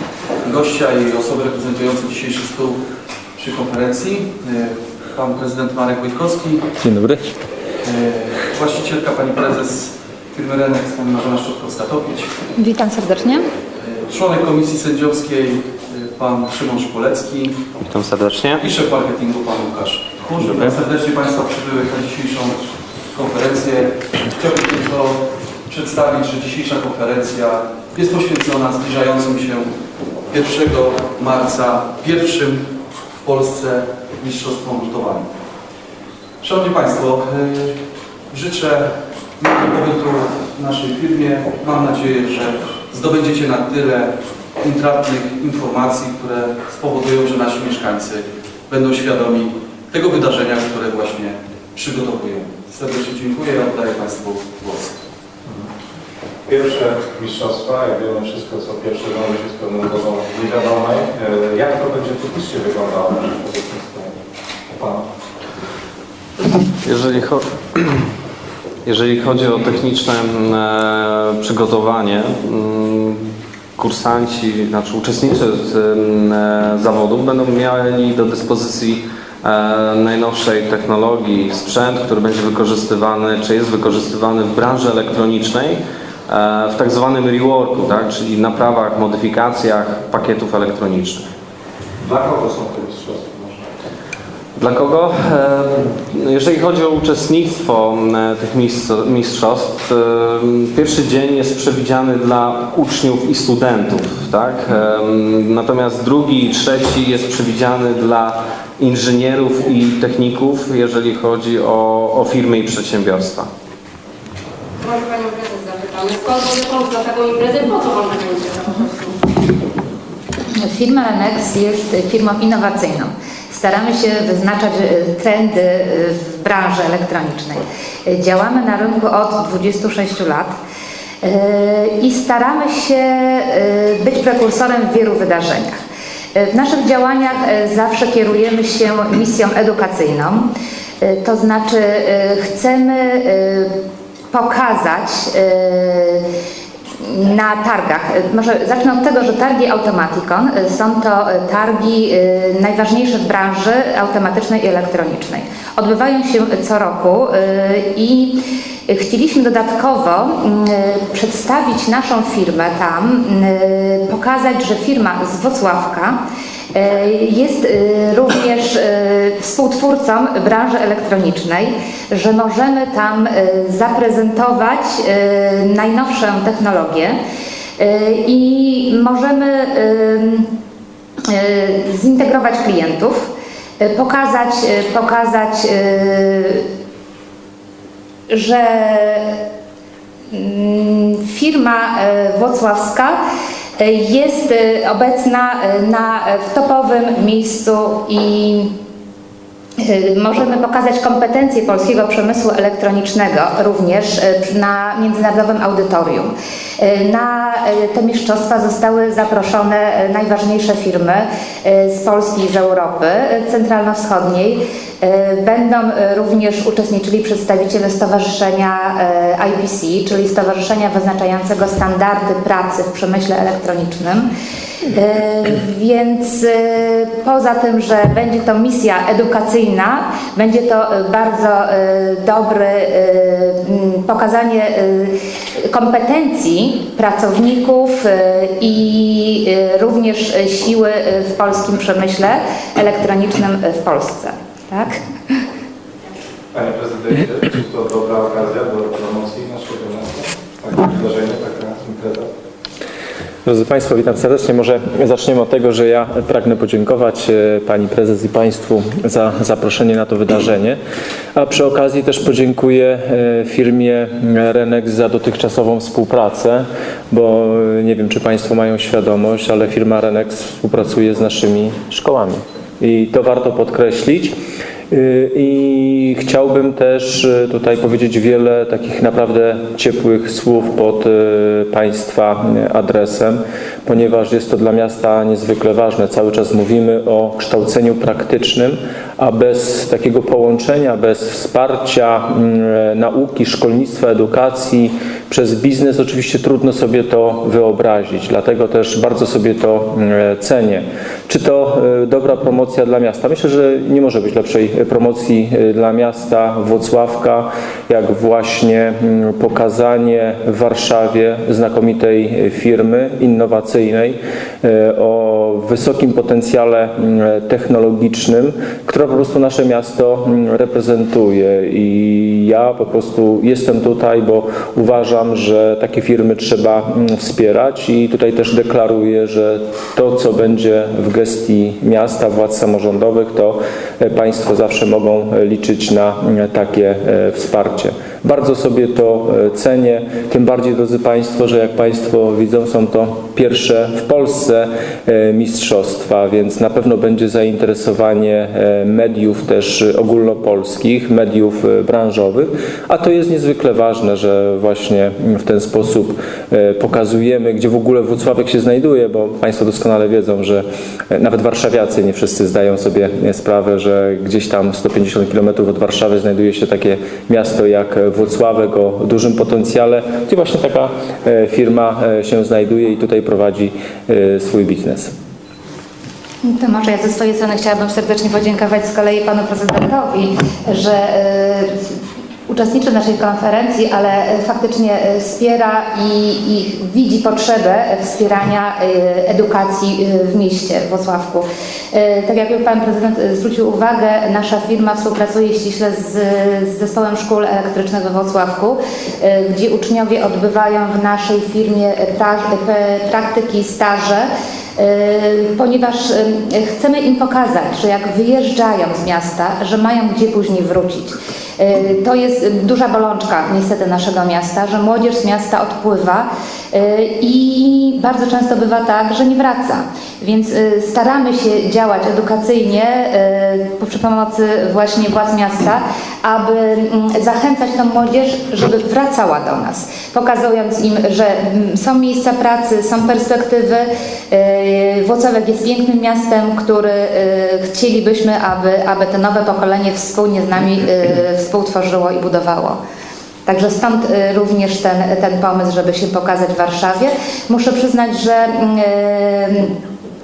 gościa i osoby reprezentujące dzisiejszy stół przy konferencji. E, Pan prezydent Marek Wojtkowski, Dzień dobry. e, właścicielka pani prezes firmy Renex, pani Marzena Szczotkowska-Topić, Witam serdecznie. e, członek komisji sędziowskiej pan Szymon Szpolecki Witam serdecznie. i szef marketingu pan Łukasz. Witam serdecznie Państwa przybyłych na dzisiejszą konferencję. Chciałbym tylko przedstawić, że dzisiejsza konferencja jest poświęcona zbliżającym się 1 marca pierwszym w Polsce mistrzostwom rzutowania. Szanowni Państwo, y, życzę miłego pobytu w naszej firmie. Mam nadzieję, że zdobędziecie na tyle intratnych informacji, które spowodują, że nasi mieszkańcy będą świadomi tego wydarzenia, które właśnie przygotowują. Serdecznie dziękuję i oddaję Państwu głos. Pierwsze mistrzostwa, jak wiemy wszystko co pierwsze wiąże się z pewną dozą niewiadomej. Jak to będzie technicznie wyglądało? Sobie o Pana. Jeżeli, cho jeżeli chodzi o techniczne e, przygotowanie, mm, kursanci, znaczy uczestnicy e, zawodów będą mieli do dyspozycji e, najnowszej technologii, sprzęt, który będzie wykorzystywany, czy jest wykorzystywany w branży elektronicznej w tak zwanym reworku, tak, czyli naprawach, modyfikacjach pakietów elektronicznych. Dla kogo są te mistrzostwa? Dla kogo? E, Jeżeli chodzi o uczestnictwo e, tych mistrz- mistrzostw, e, pierwszy dzień jest przewidziany dla uczniów i studentów, tak? E, Natomiast drugi i trzeci jest przewidziany dla inżynierów i techników, jeżeli chodzi o, o firmy i przedsiębiorstwa. Może Panią Prezes zapytamy, skąd będzie po prostu? Firma Lenex jest firmą innowacyjną. Staramy się wyznaczać e, trendy e, w branży elektronicznej. Działamy na rynku od 26 lat e, i staramy się być prekursorem w wielu wydarzeniach. W naszych działaniach zawsze kierujemy się misją edukacyjną, to znaczy chcemy pokazać e, na targach. Może zacznę od tego, że targi Automaticon y, są to y, targi y, najważniejsze w branży automatycznej i elektronicznej. Odbywają się co roku y, i chcieliśmy dodatkowo y, przedstawić naszą firmę tam, y, pokazać, że firma z Wocławka Jest e, również e, współtwórcą branży elektronicznej, że możemy tam e, zaprezentować e, najnowszą technologię e, i możemy e, e, zintegrować klientów, e, pokazać, e, pokazać e, że Mm, Firma e, włocławska e, jest e, obecna e, na, e, w topowym miejscu i e, możemy pokazać kompetencje polskiego przemysłu elektronicznego również przy- na międzynarodowym audytorium. E, Na te mistrzostwa zostały zaproszone najważniejsze firmy z Polski i z Europy centralno-wschodniej. Będą również uczestniczyli przedstawiciele Stowarzyszenia IPC, czyli Stowarzyszenia wyznaczającego standardy pracy w przemyśle elektronicznym. Więc poza tym, że będzie to misja edukacyjna, będzie to e, bardzo e, dobry e, pokazanie kompetencji pracowników i również siły w polskim przemyśle elektronicznym w Polsce. Tak? Panie Prezydencie, czy to dobra okazja do promocji naszego miasta? Takie wydarzenie? Drodzy Państwo, witam serdecznie. Może zaczniemy od tego, że ja pragnę podziękować e, Pani Prezes i Państwu za zaproszenie na to wydarzenie, a przy okazji też podziękuję e, firmie Renex za dotychczasową współpracę, bo e, nie wiem, czy Państwo mają świadomość, ale firma Renex współpracuje z naszymi szkołami i to warto podkreślić. Y, I chciałbym też y, tutaj powiedzieć wiele takich naprawdę ciepłych słów pod y, Państwa adresem, ponieważ jest to dla miasta niezwykle ważne. Cały czas mówimy o kształceniu praktycznym, a bez takiego połączenia, bez wsparcia mm, nauki, szkolnictwa, edukacji przez biznes oczywiście trudno sobie to wyobrazić. Dlatego też bardzo sobie to mm, cenię. Czy to e, dobra promocja dla miasta? Myślę, że nie może być lepszej promocji e, dla miasta Włocławka, jak właśnie mm, pokazanie w Warszawie znakomitej firmy innowacyjnej e, o wysokim potencjale mm, technologicznym, która po prostu nasze miasto mm, reprezentuje i ja po prostu jestem tutaj, bo uważam, że takie firmy trzeba mm, wspierać i tutaj też deklaruję, że to, co będzie w gestii miasta, władz samorządowych, to e, Państwo zawsze mogą e, liczyć na takie wsparcie. Bardzo sobie to e, cenię, tym bardziej, drodzy Państwo, że jak Państwo widzą, są to pierwsze w Polsce e, mistrzostwa, więc na pewno będzie zainteresowanie e, mediów też ogólnopolskich, mediów branżowych, a to jest niezwykle ważne, że właśnie w ten sposób pokazujemy, gdzie w ogóle Włocławek się znajduje, bo Państwo doskonale wiedzą, że nawet warszawiacy nie wszyscy zdają sobie sprawę, że gdzieś tam 150 km od Warszawy znajduje się takie miasto jak Włocławek o dużym potencjale, gdzie właśnie taka e, firma e, się znajduje i tutaj prowadzi e, swój biznes. To może ja ze swojej strony chciałabym serdecznie podziękować z kolei panu prezydentowi, że uczestniczy w naszej konferencji, ale e, faktycznie e, wspiera i, i widzi potrzebę wspierania e, edukacji e, w mieście w Włocławku. Tak jak pan prezydent zwrócił uwagę, nasza firma współpracuje ściśle z, z zespołem szkół elektrycznych we Włocławku, gdzie uczniowie odbywają w naszej firmie pra, praktyki, staże. Ponieważ chcemy im pokazać, że jak wyjeżdżają z miasta, że mają gdzie później wrócić. E, To jest duża bolączka niestety naszego miasta, że młodzież z miasta odpływa e, i bardzo często bywa tak, że nie wraca. Więc e, staramy się działać edukacyjnie przy pomocy właśnie władz miasta, aby mm, zachęcać tą młodzież, żeby wracała do nas, pokazując im, że mm, są miejsca pracy, są perspektywy. E, Włocławek jest pięknym miastem, który e, chcielibyśmy, aby, aby to nowe pokolenie wspólnie z nami e, współtworzyło i budowało. Także stąd również ten, ten pomysł, żeby się pokazać w Warszawie. Muszę przyznać, że